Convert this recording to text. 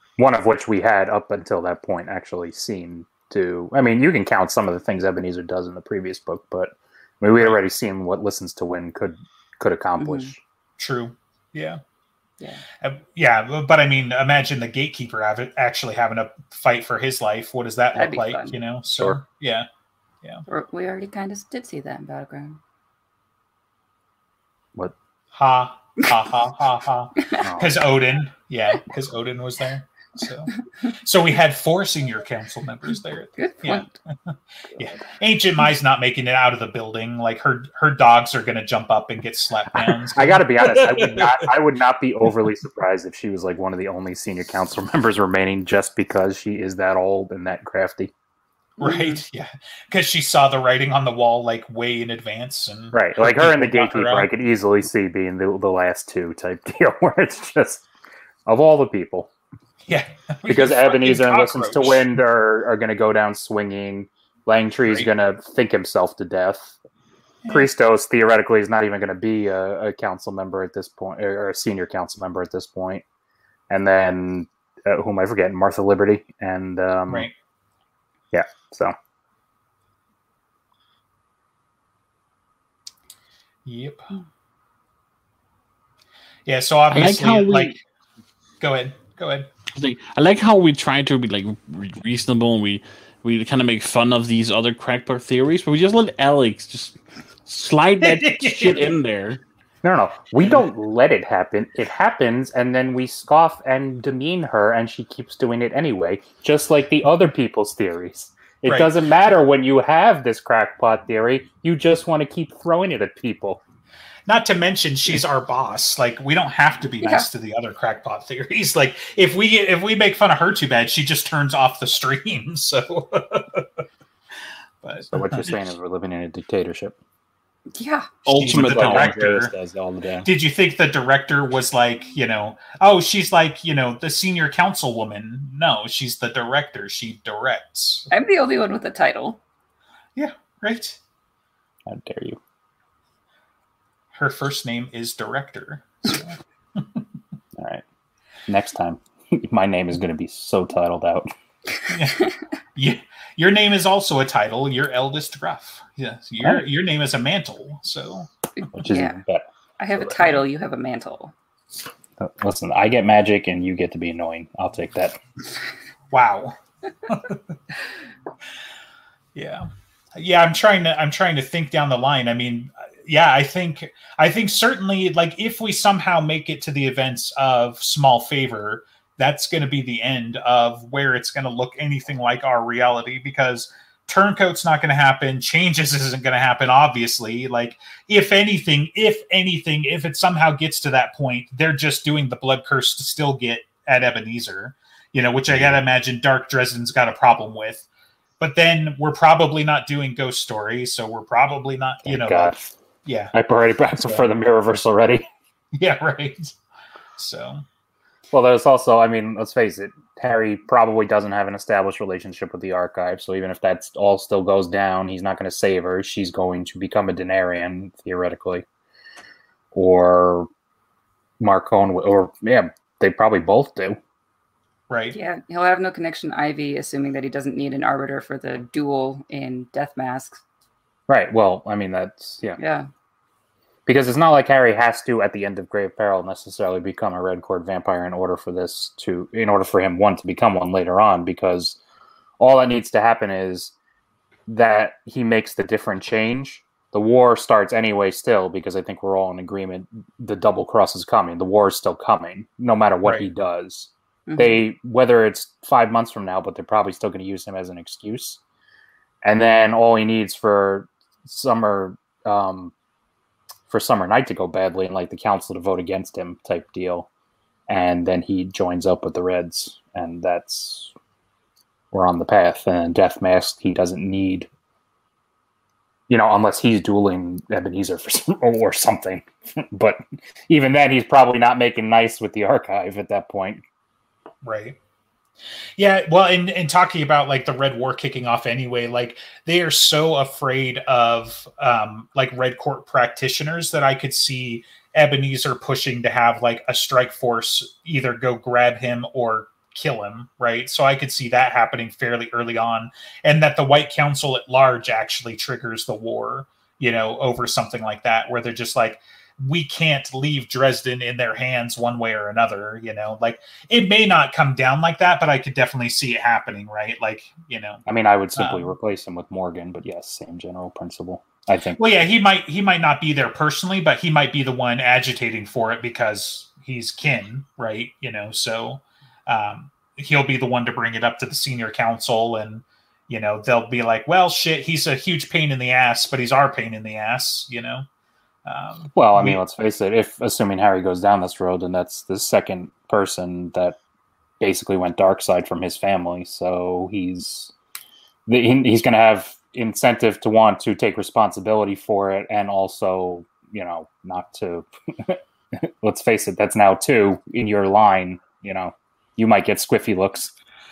One of which we had up until that point actually seen to. I mean, you can count some of the things Ebenezer does in the previous book, but I mean, we had already seen what Listens to Wind could could accomplish. Mm-hmm. true yeah Yeah. Uh, yeah but- but i mean imagine the gatekeeper have actually having a fight for his life what does that That'd look like fun. you know so Sure. yeah yeah. we already kind of did see that in Battleground. What? ha ha ha ha ha Oh, because odin yeah because odin was there so so we had four senior council members there Good Yeah. point. Yeah. ancient mai's not making it out of the building like her her dogs are gonna jump up and get slapped down I got to be honest. I would not. I would not be overly surprised if she was like one of the only senior council members remaining, just because she is that old and that crafty. right mm-hmm. yeah because she saw the writing on the wall like way in advance and Right, like her and the people got her gatekeeper, I could easily see being the, the last two type deal, where it's just of all the people, yeah because Ebenezer and Listens to. Wind are are going to go down swinging. Langtry's Right. going to think himself to death. Yeah. Cristos theoretically is not even going to be a, a council member at this point, or or a senior council member at this point. And then uh, whom I forget, Martha Liberty, and um, right so Yep. Yeah, so obviously, how like, we- go ahead, go ahead. Like, I like how we try to be like reasonable. And we we kind of make fun of these other crackpot theories, but we just let Alex just slide that shit in there. no, no, no, we don't let it happen. It happens, and then we scoff and demean her, and she keeps doing it anyway, just like the other people's theories. It Right. doesn't matter when you have this crackpot theory; you just want to keep throwing it at people. Not to mention, she's our boss. Like, we don't have to be nice to the other crackpot theories. Like, if we if we make fun of her too bad, she just turns off the stream. So, but So what you're saying is we're living in a dictatorship. Yeah. Ultimate the director. does all the damn. did you think the director was like, you know, oh, she's like, you know, the senior councilwoman? No, she's the director. She directs. I'm the only one with a title. Yeah, right? How dare you? Her first name is director. So. All right. Next time, my name is going to be so titled out. yeah, your name is also a title. Your eldest gruff. Yes, your your name is a mantle. So which is Yeah. better. I have a title, you have a mantle. Uh, Listen, I get magic and you get to be annoying. I'll take that. wow. yeah, yeah. I'm trying to I'm trying to think down the line. I mean, yeah, I think I think certainly like if we somehow make it to the events of small favor, that's going to be the end of where it's going to look anything like our reality because turncoat's not going to happen changes isn't going to happen obviously. Like if anything if anything if it somehow gets to that point they're just doing the blood curse to still get at ebenezer you know which i gotta imagine dark dresden's got a problem with. But then we're probably not doing ghost story so we're probably not you Thank know God. Yeah, I already asked for the Mirrorverse already. yeah, right. So Well, there's also, I mean, let's face it, Harry probably doesn't have an established relationship with the Archive. So even if that's all still goes down, he's not going to save her. She's going to become a Denarian, theoretically. Or Marcone, or yeah, they probably both do. right. Yeah, he'll have no connection to Ivy, assuming that he doesn't need an arbiter for the duel in Death Masks. Right. Well, I mean, that's, yeah. Yeah. Because it's not like Harry has to, at the end of Grave Peril, necessarily become a Red Court vampire in order for this to, in order for him, one, to become one later on, because all that needs to happen is that he makes the different change. The war starts anyway, still, because I think we're all in agreement. The double cross is coming. The war is still coming, no matter what he Right. does. Mhm. They, whether it's five months from now, but they're probably still going to use him as an excuse. And then all he needs for summer, um, for summer night to go badly, and like the council to vote against him, type deal. And then he joins up with the Reds, and that's we're on the path. And Death Mask, he doesn't need, you know, unless he's dueling Ebenezer for some, or something. but even then, he's probably not making nice with the archive at that point. Right. Yeah, well, and and talking about like the Red War kicking off anyway, like they are so afraid of um like Red Court practitioners that I could see Ebenezer pushing to have like a strike force either go grab him or kill him, right? So I could see that happening fairly early on, and that the White Council at large actually triggers the war, you know, over something like that, where they're just like, we can't leave Dresden in their hands one way or another, you know, like it may not come down like that, but I could definitely see it happening, right? Like, you know, I mean, I would simply Um, replace him with Morgan, but yes, same general principle. I think. well, yeah, he might he might not be there personally, but he might be the one agitating for it because he's kin, right? You know, so um, he'll be the one to bring it up to the senior council, and you know they'll be like, well, shit, he's a huge pain in the ass, but he's our pain in the ass, you know. Um, Well, I we- mean, let's face it. If assuming Harry goes down this road, then that's the second person that basically went dark side from his family. So he's he's going to have incentive to want to take responsibility for it, and also, you know, not to. let's face it. That's now two in your line. You know, you might get squiffy looks.